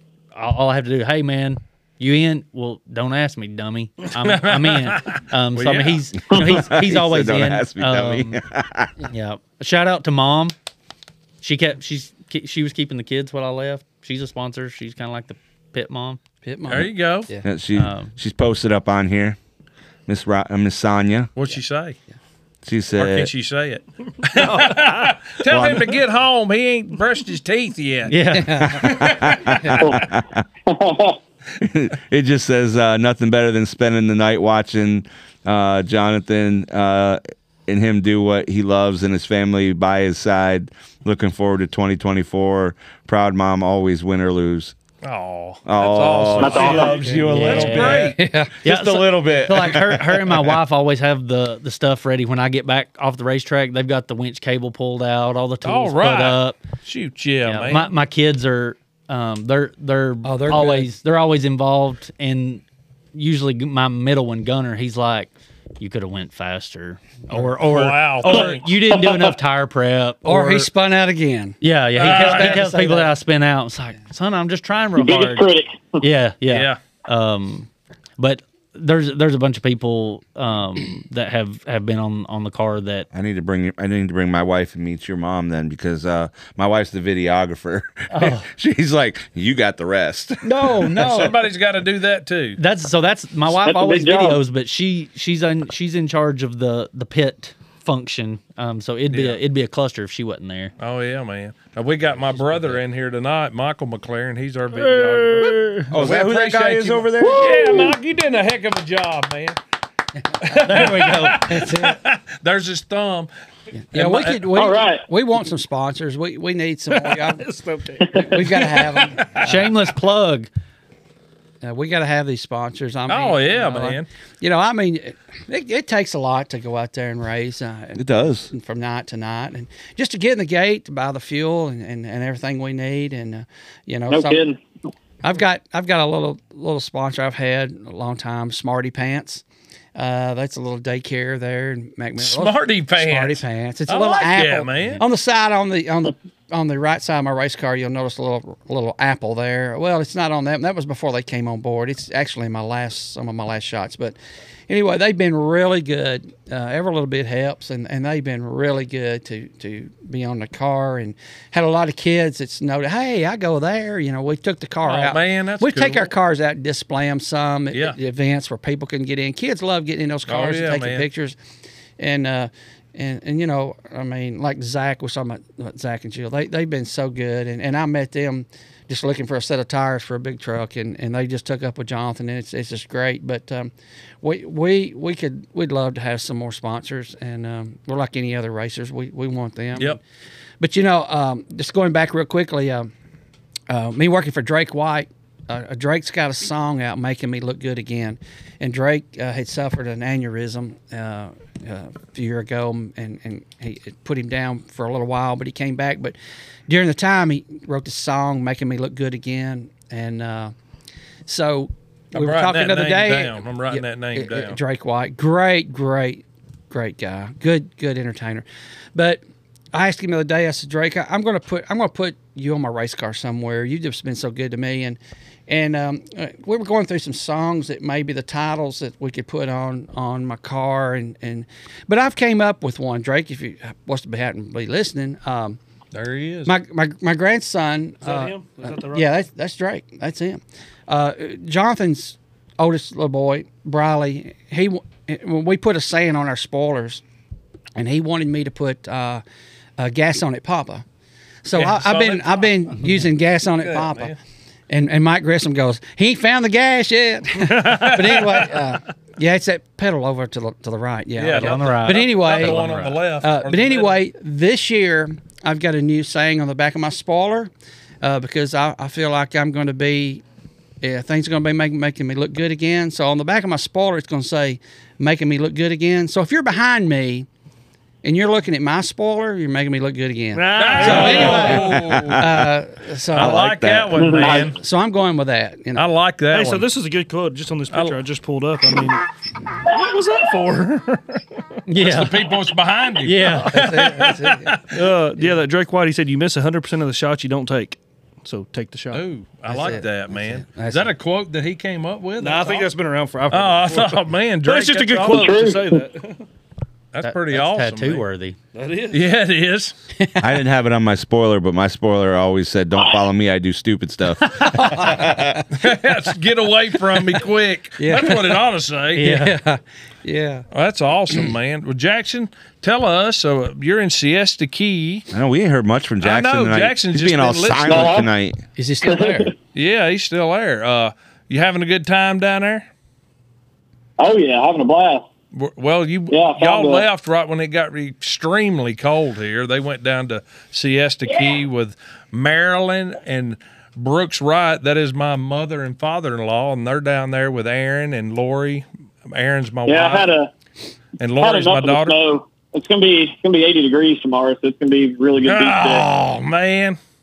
all all I have to do. Hey man. You in? Well, don't ask me, dummy. I'm, I'm in. Um, so Well, I yeah. mean, he's you know, he's, he's He said, always "Don't in. ask me, dummy." Um, yeah. Shout out to mom. She kept she's ke- she was keeping the kids while I left. She's a sponsor. She's kind of like the pit mom. Pit There you go. Yeah, she Um, she's posted up on here, Miss Ro- uh, Miss Sonia. What'd she say? She Or can said, she say it? Tell Well, him to get home. He ain't brushed his teeth yet. it just says uh, nothing better than spending the night watching uh, Jonathan uh, and him do what he loves and his family by his side. Looking forward to 2024. Proud mom, always win or lose. Oh, Oh, she loves you a little bit. Just a little bit. So like her, her and my wife always have the the stuff ready when I get back off the racetrack. They've got the winch cable pulled out, all the All tools right. put up. Shoot, yeah, Yeah, man. my my kids are um they're they're, they're always they're always involved and usually g- my middle one gunner he's like you could have went faster or or Wow, or thanks. you didn't do enough tire prep Or he spun out again. yeah yeah he Ah, tells, I he had tells to say people that. that. I spin out it's like son I'm just trying real Biggest hard critic. yeah yeah yeah. um, but there's there's a bunch of people um, that have have been on on the car that I need to bring I need to bring my wife and meet your mom then because uh, my wife's the videographer. She's like, you got the rest. no no Somebody's got to do that too. that's so that's my That's a wife big always job. videos but she she's on she's in charge of the the pit function um so it'd be a, it'd be a cluster if she wasn't there Oh yeah, man. Now, we got my brother in here tonight, Michael McLaren. He's our videographer. Oh, is that who that guy appreciate is you. over there? Yeah, Mike, you did a heck of a job, man. there we go There's his thumb. Yeah, we could. We, All right. We want some sponsors. We we need some. more. Y'all- We've got to have them. shameless plug Uh, we got to have these sponsors. I mean, Oh, yeah, you know, I- man. you know, I mean, it, it takes a lot to go out there and raise uh, It does. and from night to night, and just to get in the gate to buy the fuel and, and, and everything we need, and uh, you know, No so- kidding. I've got I've got a little little sponsor I've had a long time, Smarty Pants. Uh, that's a little daycare there in McMinnville. Smarty Pants. Smarty Pants. It's a I little like that, apple man. on the side on the on the on the right side of my race car. You'll notice a little a little apple there. Well, it's not on that. That was before they came on board. It's actually my last some of my last shots. But anyway, they've been really good. Uh, every little bit helps, and, and they've been really good to to be on the car and had a lot of kids that's noted. Hey, I go there. You know, we took the car Oh, out. man, that's we take cool. our cars out and display them some at, Yeah. Oh, at events where people can get in. Kids love getting in those cars yeah, and taking man. pictures, and uh, and and you know, I mean, like Zach was talking about, about uh, Zach and Jill. They they've been so good, and, and I met them just looking for a set of tires for a big truck, and, and they just took up with Jonathan, and it's, it's just great. But um, we we we could we'd love to have some more sponsors, and um, we're like any other racers, we we want them. Yep. But you know, um, just going back real quickly, um uh, me working for Drake White. Uh, Drake's got a song out, "Making Me Look Good Again," and Drake uh, had suffered an aneurysm uh, uh, a year ago, and and he it put him down for a little while, but he came back. But during the time, he wrote this song, "Making Me Look Good Again," and uh, so I'm we were writing talking that the other name day. down. I'm writing that name uh, uh, down. Drake White, great, great, great guy, good, good entertainer. But I asked him the other day. I said, Drake, I, I'm gonna put, I'm gonna put you on my race car somewhere. You've just been so good to me, and and um, uh, we were going through some songs that maybe the titles that we could put on on my car, and and but I've came up with one, Drake. If you what's to be happening, be listening. Um, There he is. my my my grandson. Is that him? Is that the right- Yeah, that's that's Drake. That's him. Uh, Jonathan's oldest little boy, Briley. He w- when we put a saying on our spoilers, and he wanted me to put uh, uh, gas on it, Papa. So Gas I, I've on been it, I've been using gas on it, Papa. man. And, and Mike Grissom goes, he ain't found the gas yet. but anyway, uh, yeah, it's that pedal over to the to the right. Yeah, yeah, okay. not on the right. But not anyway, the one on the left. uh, or but the middle. anyway, this year I've got a new saying on the back of my spoiler, uh, because I, I feel like I'm going to be, yeah, things are going to be making making me look good again. So on the back of my spoiler, it's going to say making me look good again. So if you're behind me. And you're looking at my spoiler. You're making me look good again. Ah. So Oh, anyway, uh, so I like that one, man. So I'm going with that. You know? I like Hey, so this is a good quote just on this picture I, just pulled up. I mean, what was that for? Yeah. That's the people that's behind you. Yeah. uh, yeah, that Drake White, he said, You miss 100% of the shots you don't take. So take the shot. Ooh, I like that, man. Is that a quote that he came up with? No, I think that's been around for. I've Oh, I heard it before. thought, man, But Drake, it's just a good that's quote to awesome. say that. That's That- pretty that's awesome. tattoo man. worthy. That is. Yeah, it is. I didn't have it on my spoiler, but my spoiler always said, "Don't follow me. I do stupid stuff." That's- Get away from me quick. Yeah. That's what it ought to say. Yeah. Yeah. Well, that's awesome, man. Well, Jackson, tell us. So uh, you're in Siesta Key. I know we ain't heard much from I Jackson. know, tonight. Jackson's He's just being all been listening. silent tonight. Is he still there? Yeah, he's still there. Uh, you having a good time down there? Oh yeah, having a blast. W- Well, you Yeah, I y'all found out. left right when it got extremely cold here. They went down to Siesta Key with Marilyn and Brooks Wright. That is my mother and father-in-law, and they're down there with Aaron and Lori. Aaron's my Yeah, I wife, had a and had Lori's enough my of the daughter. snow. It's gonna be it's gonna be 80 degrees tomorrow, so it's gonna be really good beach day. Oh man,